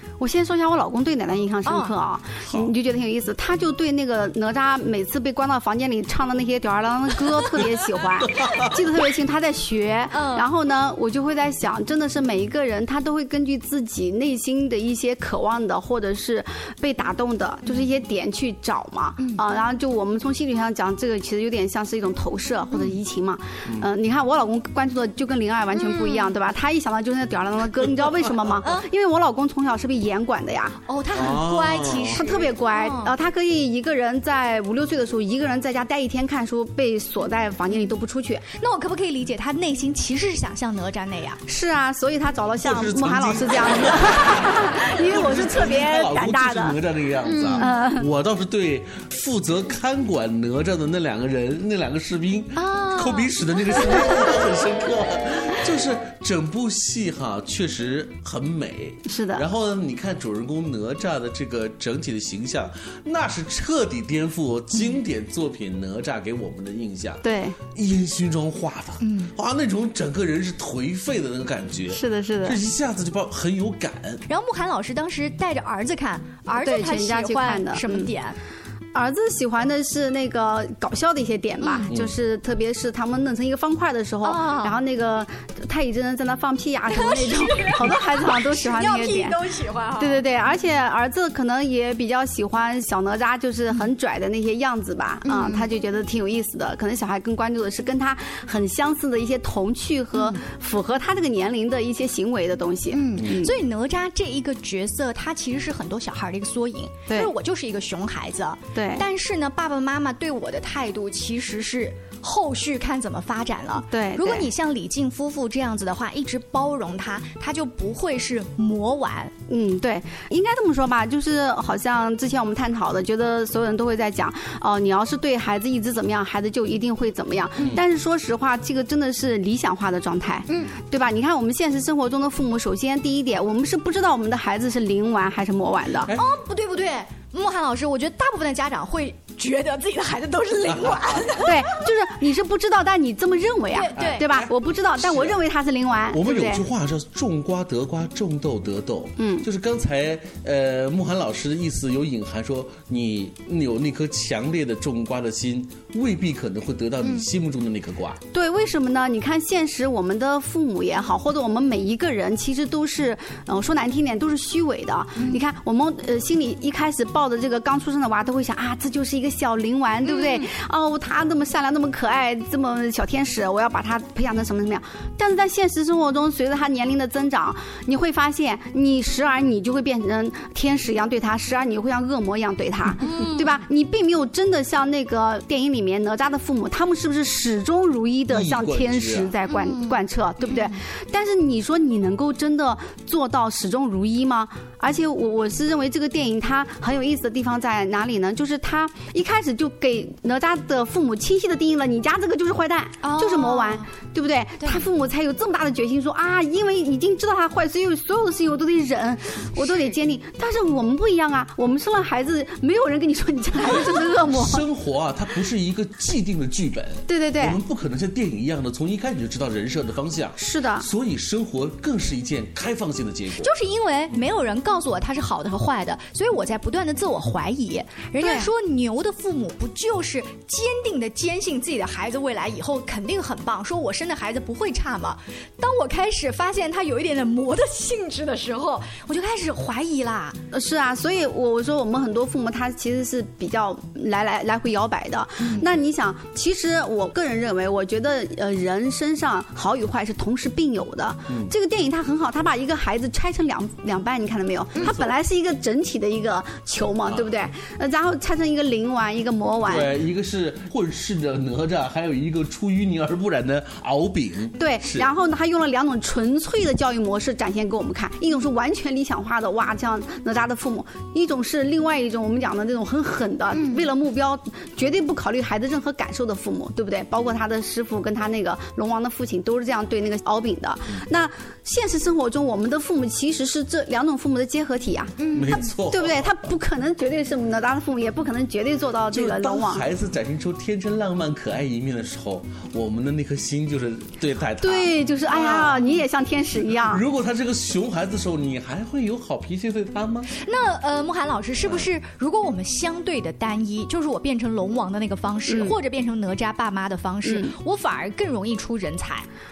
我先说一下我老公对哪段印象深刻啊，哦你就觉得挺有意思。他就对那个哪吒每次被关到房间里唱的那些吊儿郎当的歌特别 喜欢，记得特别清。他在学，嗯然后呢，我就会在想，真的是每一个人他都会根据自己内心的一些渴望的，或者是被打动的，就是一些点去找嘛。嗯啊，然后就我们从心理上讲，这个其实有点像是一种投射或者移情嘛。嗯，你看我老公关注的就跟灵儿完全不一样，对吧？他一想到就是那吊儿郎当的歌，你知道为什么吗？因为我老公从小是被严管的呀。哦，他很乖，哦其实他特别乖，哦然后他可以一个人在五六岁的时候，一个人在家待一天看书，被锁在房间里都不出去。那我可不可以理解他内心其实是想像哪吒那样？是啊，所以他找了像或是曾慕寒老师这样子，因为我是特别胆大的嗯哪。吒那个样子啊，我倒是对负责看管哪吒的那两个人，那两个士兵啊抠鼻屎的那个士兵印象很深刻。就是整部戏哈，确实很美。是的然后呢，你看主人公哪吒的这个整体的形象，那是彻底颠覆经典作品哪吒给我们的印象。对，烟熏妆画的，嗯，啊，那种整个人是颓废的那个感觉。是的，是的这一。下子就把我很有感，然后慕寒老师当时带着儿子看，儿子对他全喜家去看欢的嗯什么点？儿子喜欢的是那个搞笑的一些点吧，就是特别是他们弄成一个方块的时候，哦然后那个太乙真人在那放屁呀、什么那种，好多孩子好像都喜欢尿那个屁点。都喜欢哈。对对对，而且儿子可能也比较喜欢小哪吒，就是很拽的那些样子吧，嗯啊、他就觉得挺有意思的。可能小孩更关注的是跟他很相似的一些童趣和符合他这个年龄的一些行为的东西。嗯，所以哪吒这一个角色，他其实是很多小孩儿的一个缩影。对哎就是我就是一个熊孩子，对但是呢，爸爸妈妈对我的态度其实是后续看怎么发展了。对如果对你像李静夫妇这样子的话，一直包容他，他就不会是魔丸。嗯，对，应该这么说吧，就是好像之前我们探讨的，觉得所有人都会在讲，哦、你要是对孩子一直怎么样，孩子就一定会怎么样。嗯但是说实话，这个真的是理想化的状态，嗯，对吧？你看我们现实生活中的父母，首先第一点，我们是不知道我们的孩子是灵丸还是魔丸的，哎哦，不对不对，莫涵老师，我觉得大部分的家长会觉得自己的孩子都是灵丸。对，就是你是不知道，但你这么认为啊，对对吧？我不知道，但我哎是啊认为他是灵丸，我们对有不对句话叫“种瓜得瓜，种豆得豆”。嗯就是刚才呃，慕寒老师的意思有隐含说，你有那颗强烈的种瓜的心，未必可能会得到你心目中的那颗瓜。对，为什么呢？你看，现实我们的父母也好，或者我们每一个人，其实都是，嗯、说难听点，都是虚伪的。你看，我们呃心里一开始抱着这个刚出生的娃，都会想啊，这就是一个小灵丸，对不对？哦，他那么善良，那么可爱，这么小天使，我要把他培养成什么什么样？但是在现实生活中，随着他年龄的增长，你会发现，你时而你就会变成天使一样对他，时而你会像恶魔一样对他，对吧？你并没有真的像那个电影里面哪吒的父母，他们是不是始终如一的一以像贯天之使啊，在贯贯彻，对不对？但是你说你能够真的做到始终如一吗？而且我我是认为这个电影它很有意思的地方在哪里呢？就是它一开始就给哪吒的父母清晰的定义了，你家这个就是坏蛋，哦就是魔丸，对不对？对他父母才有这么大的决心说啊，因为已经知道他坏，所以所有的事情我都得忍，我都得坚定。但是我们不一样啊，我们生了孩子，没有人跟你说你这孩子就是恶魔生活啊，它不是一个既定的剧本。对对对我，们不可能像电影一样的从一开始就知道人设的方向。是的。所以生活更是一件开放性的结果。 就是因为没有人告诉我它是好的和坏的，所以我在不断的自我怀疑。人家对说牛的父母不就是坚定的坚信自己的孩子未来以后肯定很棒，说我生的孩子不会差吗？当我开始发现他有一点点魔的性质的时候，我就开始怀疑啦。呃是啊，所以我我说我们很多父母他其实是比较来来来回摇摆的。那你想，其实我个人认为，我觉得呃，人身上好与坏是同时并有的。这个电影它很好，它把一个孩子拆成两两半，你看到没有？它本来是一个整体的一个球嘛，对不对？呃，然后拆成一个灵丸，一个魔丸。对，一个是混世的哪吒，还有一个出淤泥而不染的敖丙。对，是然后呢，他用了两种纯粹的教育模式展现给我们看，一种是完全理想化的，哇，这样哪吒的父母；一种是另外一种我们讲的那种很狠的，为了目标绝对不考虑孩子任何感受的父母，对不对？包括他的师傅跟他那个龙王的父亲都是这样对那个敖丙的。嗯那现实生活中，我们的父母其实是这两种父母的结合体呀、没错，对不对？他不可能绝对是哪吒的父母，也不可能绝对做到这就是个当龙王。孩子展现出天真浪漫可爱一面的时候，我们的那颗心就是对待他。，对，就是哎呀，你也像天使一样。如果他是个熊孩子的时候，你还会有好脾气对他吗？那呃，慕寒老师，是不是如果我们相对的单一，就是我变成龙王的那个方式，嗯或者变成哪吒爸妈的方式，我反而更容易出人才？